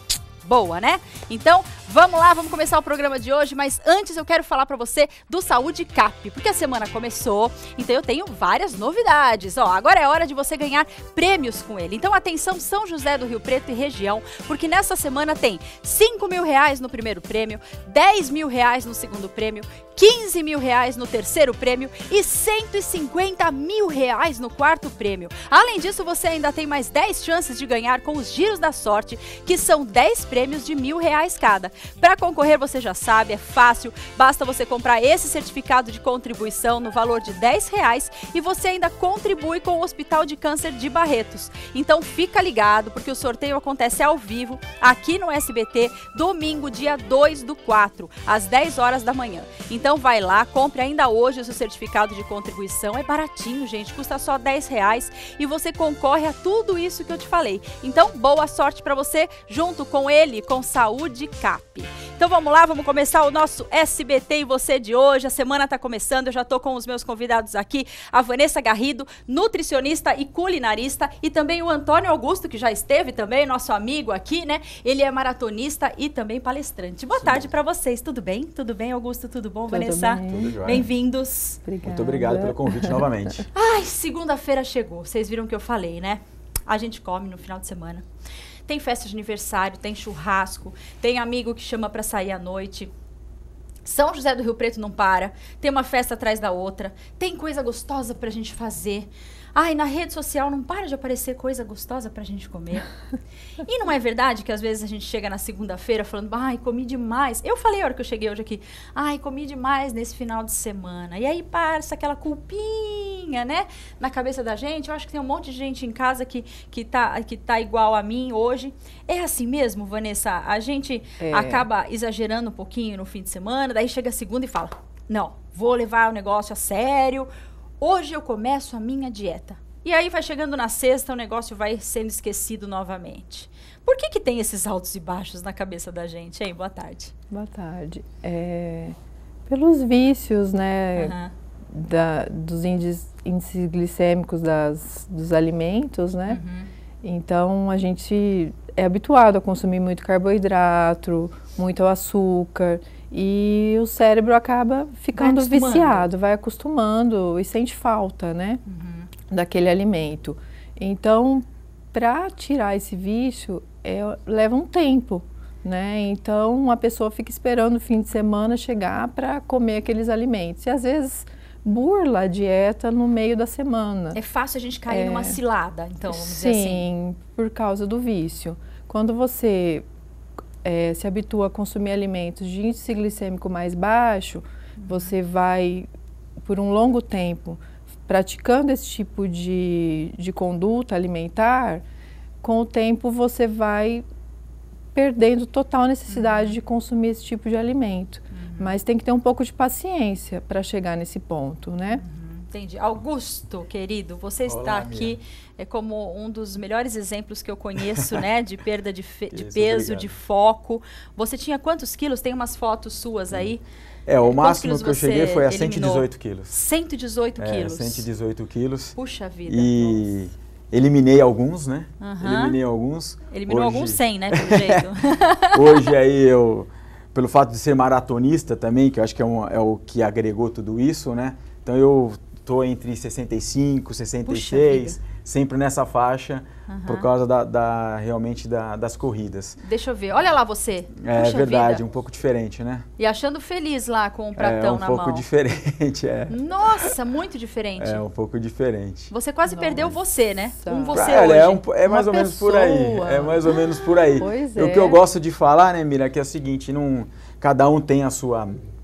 boa, né? Então, vamos lá, vamos começar o programa de hoje, mas antes eu quero falar para você do Saúde Cap, porque a semana começou, então eu tenho várias novidades. Ó, agora é hora de você ganhar prêmios com ele. Então, atenção São José do Rio Preto e região, porque nessa semana tem 5 mil reais no primeiro prêmio, 10 mil reais no segundo prêmio, 15 mil reais no terceiro prêmio e 150 mil reais no quarto prêmio. Além disso, você ainda tem mais 10 chances de ganhar com os giros da sorte, que são 10 prêmios de mil reais cada. Para concorrer, você já sabe, é fácil, basta você comprar esse certificado de contribuição no valor de 10 reais e você ainda contribui com o Hospital de Câncer de Barretos. Então fica ligado, porque o sorteio acontece ao vivo aqui no SBT, domingo, dia 2 do 4, às 10 horas da manhã. Então vai lá, compre ainda hoje o seu certificado de contribuição. É baratinho, gente, custa só 10 reais e você concorre a tudo isso que eu te falei. Então, boa sorte para você junto com ele, com Saúde Cap. Então vamos lá, vamos começar o nosso SBT e você de hoje. A semana está começando, eu já estou com os meus convidados aqui, a Vanessa Garrido, nutricionista e culinarista, e também o Antônio Augusto, que já esteve também, nosso amigo aqui, né? Ele é maratonista e também palestrante. Boa Sim. tarde para vocês, tudo bem? Tudo bem, Augusto? Tudo bom, Tudo Vanessa? Bem. Bem-vindos. Muito obrigado pelo convite novamente. Ai, segunda-feira chegou. Vocês viram o que eu falei, né? A gente come no final de semana. Tem festa de aniversário, tem churrasco, tem amigo que chama para sair à noite. São José do Rio Preto não para, tem uma festa atrás da outra, tem coisa gostosa pra gente fazer. Ai, na rede social não para de aparecer coisa gostosa pra gente comer. e não é verdade que às vezes a gente chega na segunda-feira falando, ai, comi demais. Eu falei a hora que eu cheguei hoje aqui, ai, comi demais nesse final de semana. E aí passa aquela culpinha, né, na cabeça da gente. Eu acho que tem um monte de gente em casa que, que, tá, que tá igual a mim hoje. É assim mesmo, Vanessa? A gente é. acaba exagerando um pouquinho no fim de semana, daí chega a segunda e fala, não, vou levar o negócio a sério Hoje eu começo a minha dieta. E aí vai chegando na sexta, o negócio vai sendo esquecido novamente. Por que, que tem esses altos e baixos na cabeça da gente, hein? Boa tarde. Boa tarde. É, pelos vícios, né? Uhum. Da, dos índices, índices glicêmicos das, dos alimentos, né? Uhum. Então a gente é habituado a consumir muito carboidrato, muito açúcar. E o cérebro acaba ficando vai viciado, vai acostumando e sente falta, né? Uhum. Daquele alimento. Então, para tirar esse vício, é, leva um tempo, né? Então, a pessoa fica esperando o fim de semana chegar para comer aqueles alimentos. E às vezes burla a dieta no meio da semana. É fácil a gente cair é, numa cilada, então, vamos sim, dizer assim. Sim, por causa do vício. Quando você é, se habitua a consumir alimentos de índice glicêmico mais baixo, você vai, por um longo tempo, praticando esse tipo de, de conduta alimentar, com o tempo você vai perdendo total necessidade uhum. de consumir esse tipo de alimento. Uhum. Mas tem que ter um pouco de paciência para chegar nesse ponto, né? Uhum. Entendi. Augusto, querido, você Olá, está aqui é como um dos melhores exemplos que eu conheço, né? De perda de, de Isso, peso, obrigado. de foco. Você tinha quantos quilos? Tem umas fotos suas aí. É, o máximo que eu cheguei foi a eliminou? 118 quilos. 118 é, quilos. 118 quilos. Puxa vida. E nossa. eliminei alguns, né? Uhum. Eliminei alguns. Eliminou Hoje... alguns 100, né? Pelo jeito. Hoje aí eu, pelo fato de ser maratonista também, que eu acho que é, um, é o que agregou tudo isso, né? Então eu estou entre 65, 66 sempre nessa faixa uhum. por causa da, da realmente da, das corridas. Deixa eu ver. Olha lá você. É Puxa verdade, vida. um pouco diferente, né? E achando feliz lá com o pratão é, um na mão. Um pouco diferente, é. Nossa, muito diferente. É um pouco diferente. Você quase Nossa. perdeu você, né? Um você ah, hoje. É, um, é mais Uma ou menos por aí. É mais ou menos por aí. Pois é. O que eu gosto de falar, né, Mira, que é o seguinte, não, cada um tem a sua